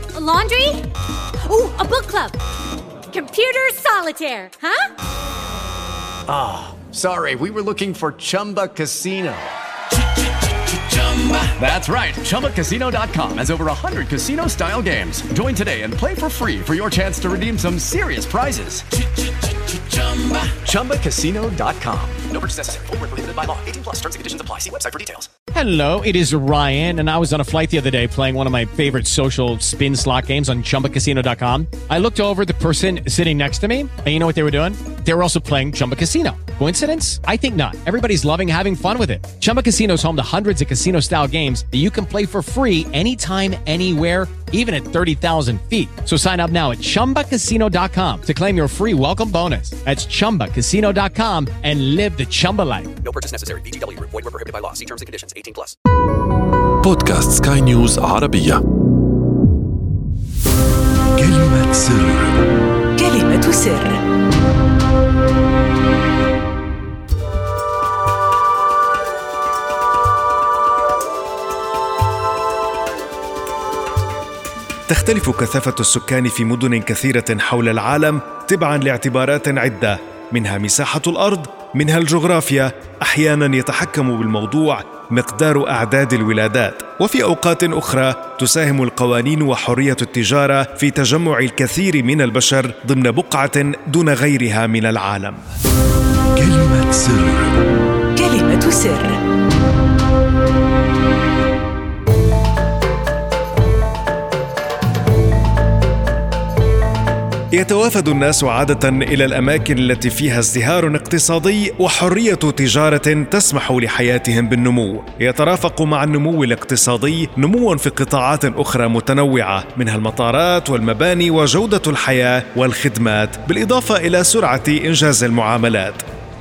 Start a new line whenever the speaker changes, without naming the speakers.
A laundry? Ooh, a book club. Computer solitaire, huh?
Ah, sorry, we were looking for Chumba Casino. That's right. ChumbaCasino.com has over 100 casino style games. Join today and play for free for your chance to redeem some serious prizes. ChumbaCasino.com. No purchase necessary. Full prohibited by law. 18 plus terms and conditions apply. See website for details.
Hello, it is Ryan, and I was on a flight the other day playing one of my favorite social spin slot games on chumbacasino.com. I looked over the person sitting next to me, and you know what they were doing? They were also playing Chumba Casino. Coincidence? I think not. Everybody's loving having fun with it. Chumba Casino is home to hundreds of casino style games that you can play for free anytime, anywhere, even at 30,000 feet. So sign up now at chumbacasino.com to claim your free welcome bonus. That's chumbacasino.com and live the Chumba life.
No purchase necessary. DTW, void, were prohibited by law. See terms and conditions 18 plus.
Podcast Sky News Arabia. كلمة سر.
كلمة سر.
تختلف كثافة السكان في مدن كثيرة حول العالم تبعا لاعتبارات عدة. منها مساحة الأرض منها الجغرافيا. أحيانا يتحكم بالموضوع مقدار أعداد الولادات. وفي أوقات أخرى تساهم القوانين وحرية التجارة في تجمع الكثير من البشر ضمن بقعة دون غيرها من العالم.
كلمة سر.
كلمة سر.
يتوافد الناس عادة إلى الأماكن التي فيها ازدهار اقتصادي وحرية تجارة تسمح لحياتهم بالنمو. يترافق مع النمو الاقتصادي نمو في قطاعات أخرى متنوعة منها المطارات والمباني وجودة الحياة والخدمات بالإضافة إلى سرعة إنجاز المعاملات.